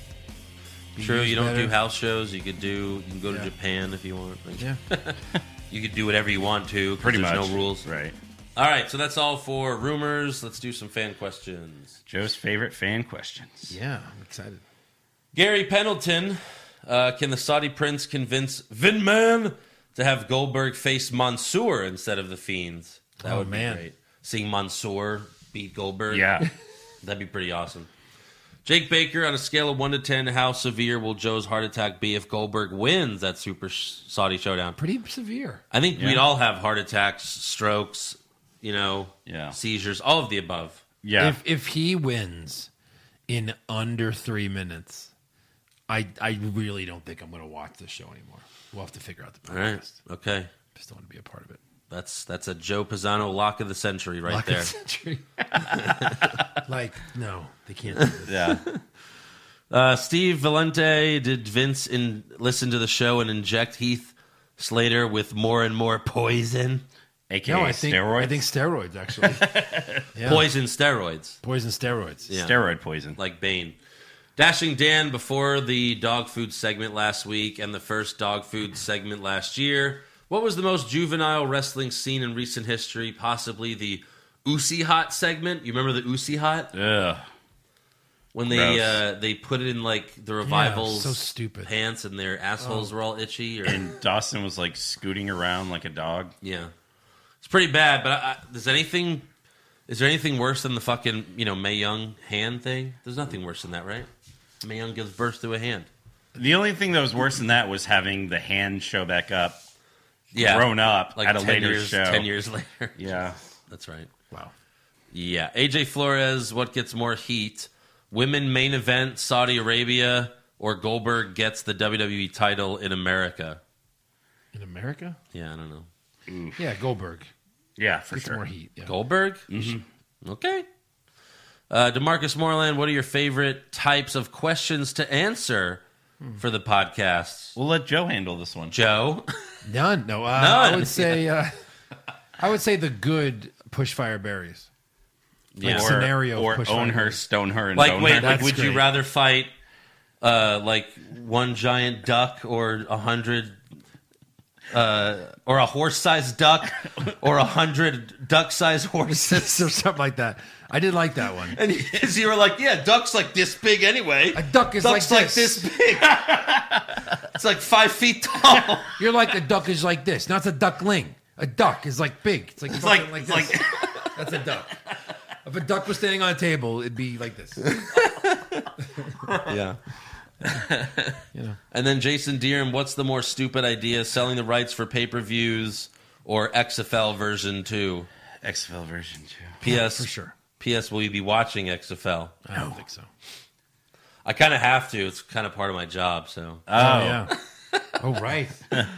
be True, used you don't better? do house shows. You could do. You can go Yeah. to Japan if you want. Like, Yeah. You could do whatever you want to. 'cause pretty there's much no rules. Right. All right, so that's all for rumors. Let's do some fan questions. Joe's favorite fan questions. Yeah, I'm excited. Gary Pendleton, uh, can the Saudi prince convince Vin Man to have Goldberg face Mansoor instead of the Fiends? That Oh, would man. be great. Seeing Mansoor beat Goldberg. Yeah. That'd be pretty awesome. Jake Baker, on a scale of 1 to 10, how severe will Joe's heart attack be if Goldberg wins that Super Sh- Saudi Showdown? Pretty severe. I think we'd Yeah. all have heart attacks, strokes, you know, Yeah. seizures, all of the above. Yeah. If if he wins in under three minutes, I I really don't think I'm going to watch the show anymore. We'll have to figure out the All right. podcast. Okay. Just don't want to be a part of it. That's that's a Joe Pisano lock of the century right Lock of there. century. like no, they can't. Do this. yeah. Uh, Steve Valente, did Vince in, listen to the show and inject Heath Slater with more and more poison? AKA No, I think steroids. I think steroids actually. Yeah. Poison steroids, poison steroids. Yeah. steroid poison. like Bane. Dashing Dan, before the dog food segment last week and the first dog food segment last year, what was the most juvenile wrestling scene in recent history? Possibly the Usi Hot segment. You remember the Usi Hot? Ugh. When they Gross. uh, they put it in like the revival's so stupid. Oh. pants and their assholes were all itchy? Or... And Dawson was like scooting around like a dog. Yeah, it's pretty bad. But I, I, does anything? Is there anything worse than the fucking you know May Young hand thing? There's nothing worse than that, right? May Young gives birth to a hand. The only thing that was worse than that was having the hand show back up, Yeah, grown up at a 10 later years, show. Ten years later. Yeah. that's right. Wow. Yeah, AJ Flores. What gets more heat? Women main event Saudi Arabia or Goldberg gets the WWE title in America? In America? Yeah, I don't know. Yeah, Goldberg. Yeah, for It's sure. more heat. Yeah. Goldberg? Mm-hmm. Okay. Uh, Demarcus Moreland, what are your favorite types of questions to answer Hmm. for the podcast? We'll let Joe handle this one. Joe? None. No. Uh, I None. would say uh, I would say the good push fire berries. Yeah. Or- scenario or push own right her, here. stone her, and like, bone wait, her. like, That's would you great. rather fight uh, like one giant duck or a hundred, uh, or a horse-sized duck, or a hundred duck-sized horses? or something like that. I did like that one. And you were like, yeah, duck's like this big anyway. A duck is duck's like like this. this, big. it's like five feet tall. You're like a duck is like this. Not a duckling. A duck is like big. It's like like- fucking like, it's like- this. That's a duck. If a duck was standing on a table, it'd be like this. Yeah. And then Jason Deerham, what's the more stupid idea, selling the rights for pay per views or XFL version 2? XFL version two. P.S. for sure. P.S. Will you be watching XFL? I don't think so. I kind of have to. It's kind of part of my job. So, Oh, Oh, yeah. Oh right.